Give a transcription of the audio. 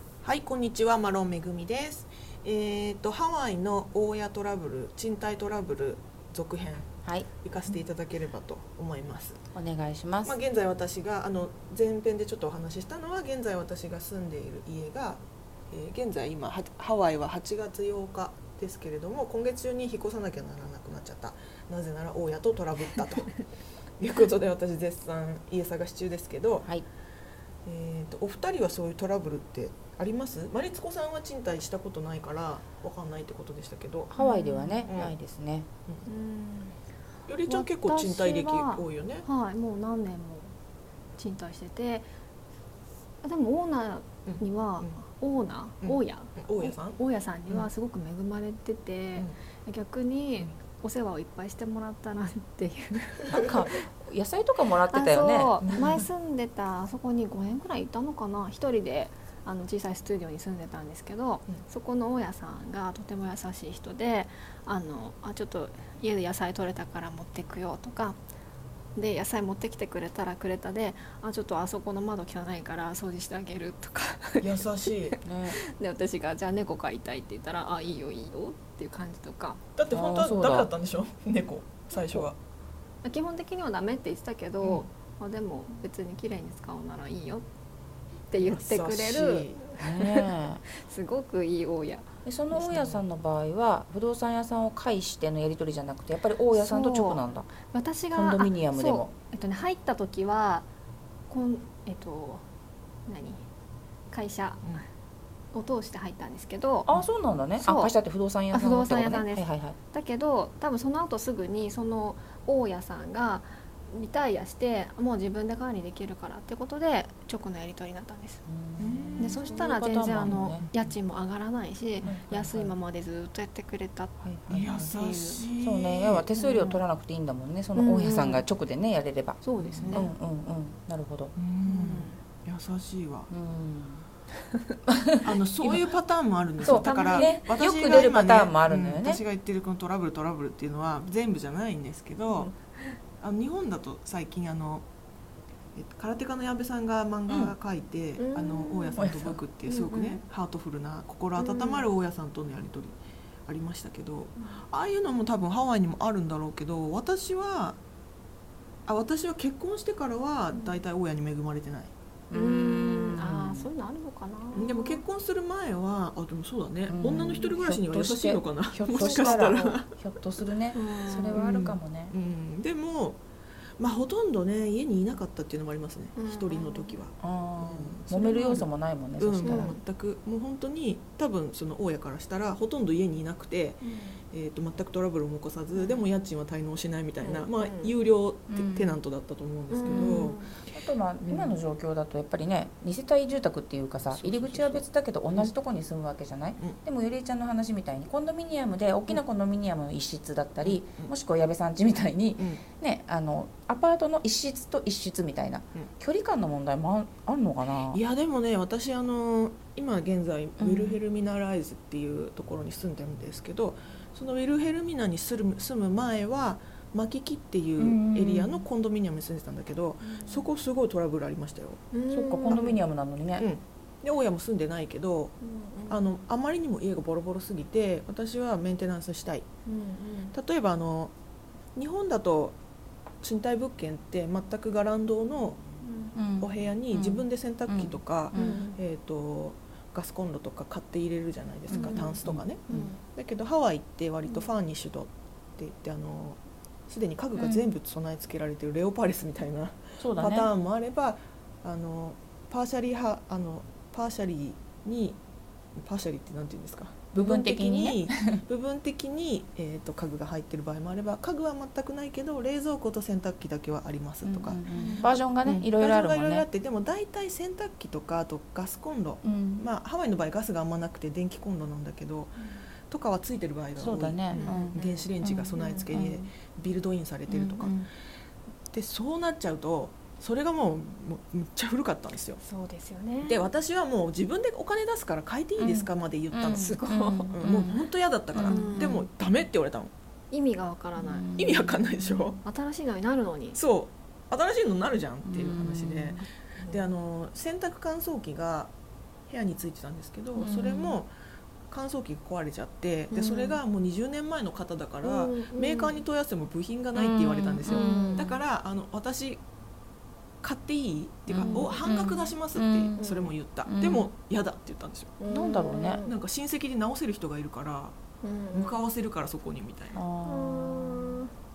はいこんにちはマロンめぐみですえっ、とハワイの大家トラブル賃貸トラブル続編はい、行かせていただければと思います、お願いします。まあ、現在私があの前編でちょっとお話ししたのは現在私が住んでいる家が、えー現在今はハワイは8月8日ですけれども今月中に引っ越さなきゃならなくなっちゃったなぜなら大家とトラブったということで私絶賛家探し中ですけど、はい、えー、とお二人はそういうトラブルってありますマリツコさんは賃貸したことないからわかんないってことでしたけどハワイではね、うんないですね。うよりちゃん結構賃貸歴私は多いよねんはいもう何年も賃貸しててでもオーナーには、オーナー、うん大家大家さん、大家さんにうんはすごく恵まれてて、逆にお世話をいっぱいしてもらったなっていうなんか野菜とかもらってあたよね。そううん前住んでたあそこに5年くらいいたのかな一人であの小さいスタジオに住んでたんですけど、うんそこの大家さんがとても優しい人であのあちょっと家で野菜取れたから持ってくよとかで野菜持ってきてくれたらくれたであちょっとあそこの窓汚いから掃除してあげるとか 優しいね、で私がじゃあ猫飼いたいって言ったらあいいよいいよっていう感じとかだって本当あーそうはだダメだったんでしょ猫最初は基本的にはダメって言ってたけど、まあ、でも別に綺麗に使うならいいよって言って優くれるしいねすごくいい大家え。でその大家さんの場合は不動産屋さんを介してのやり取りじゃなくて、やっぱり大家さんと直なんだ。私がコンドミニアムであそうも。えっとね、入った時はこんえっと何会社を通して入ったんですけどあ、そうなんだね。あ、そう会社って不動産屋さんのってことねあ不動産屋さんですはいはいはい。だけど多分その後すぐにその大家さんがリタイアしてもう自分で管理できるからってことで直のやり取りになったんですうんでそしたら全そういう然パターあンもあのるね家賃も上がらないしはいはいはい安いままでずっとやってくれたっはいはいはい優しいそうね。要は手数料取らなくていいんだもんね。その大家さんが直でねやれれば。そうですうんねうんうん。なるほど。ううんん優しいわうん。あのそういうパターンもあるんですそようだからたまにね私がよく今出るパターンもあるのよねうん私が言ってるこのトラブルトラブルっていうのは全部じゃないんですけど、あの日本だと最近あのえっと空手家の矢部さんが漫画を書いて、うんあの大家さんと僕っていうすごくね、うんうんハートフルな心温まる大家さんとのやり取りありましたけど、ああいうのも多分ハワイにもあるんだろうけど私はあ私は結婚してからは大体大家に恵まれてない。うんああそういうのあるのかなでも結婚する前はあでもそうだね、うん女の一人暮らしには優しいのかなひょっもとししたからしたら、ひょっとするねうんそれはあるかもねうん、でもまあほとんどね家にいなかったっていうのもありますねうん一、人の時は、うあーん揉める要素もないもんねうそん、したらう全くもう本当に多分その大家からしたらほとんど家にいなくて、えー、と全くトラブルも起こさずでも家賃は滞納しないみたいな、うんまあうん有料テ,、うんテナントだったと思うんですけど、うんあとまあ今の状況だとやっぱりね二世帯住宅っていうかさそうそうそう入り口は別だけど同じとこに住むわけじゃないうんでもゆりえちゃんの話みたいにコンドミニアムで大きなコンドミニアムの一室だったりうんもしくは矢部さん家みたいにうんねあのアパートの一室と一室みたいな距離感の問題もああるのかないやでもね私あの今現在ウィルヘルミナライズっていうところに住んでるんですけど、そのウィルヘルミナに住む住む前はマキキっていうエリアのコンドミニアムに住んでたんだけど、そこすごいトラブルありましたよ、そっかコンドミニアムなのにうねんで大家も住んでないけどあのあまりにも家がボロボロすぎて私はメンテナンスしたい例えばあの日本だと賃貸物件って全くガランドのうんお部屋に自分で洗濯機とか、うんえー、とガスコンロとか買って入れるじゃないですか、うんタンスとかね、うんだけどハワイって割とファーニッシュドって言ってあのすでに家具が全部備え付けられてるレオパレスみたいなそうだパねターンもあれば、あのパーシャリーはあのパーシャリーにパーシャリーってなんて言うんですか部分的にね部分的に、えー、と家具が入ってる場合もあれば家具は全くないけど冷蔵庫と洗濯機だけはありますとか、うんうんうんバージョンがね、うんいろいろあるも画像がんいろいろあっね、てでも大体洗濯機とかあとガスコンロ、うんまあ、ハワイの場合ガスがあんまなくて電気コンロなんだけどとかはついてる場合が多いそうだね、うんうん原子レンジが備え付けうんでうんビルドインされてるとか、うんうんでそうなっちゃうとそれがもうもうめっちゃ古かったんですよそうですよねで私はもう自分でお金出すから変えていいですかまで言ったの、うんすごいうんうんもう本当嫌だったから、うんでもダメって言われたの意味がわからなうい、ん意味わかんないでしょ、新しいのになるのにそう新しいのになるじゃんっていう話で、うんであの洗濯乾燥機が部屋についてたんですけど、うんそれも乾燥機が壊れちゃってうでんそれがもう20年前の方だから、うんメーカーに問い合わせても部品がないって言われたんですよ、うんだからあの私買っていいっていうか、うんお半額出しますって、うんそれも言った、うんでも嫌だって言ったんですよなんだろうねなんか親戚で直せる人がいるから向かわせるからそこにみたいなあ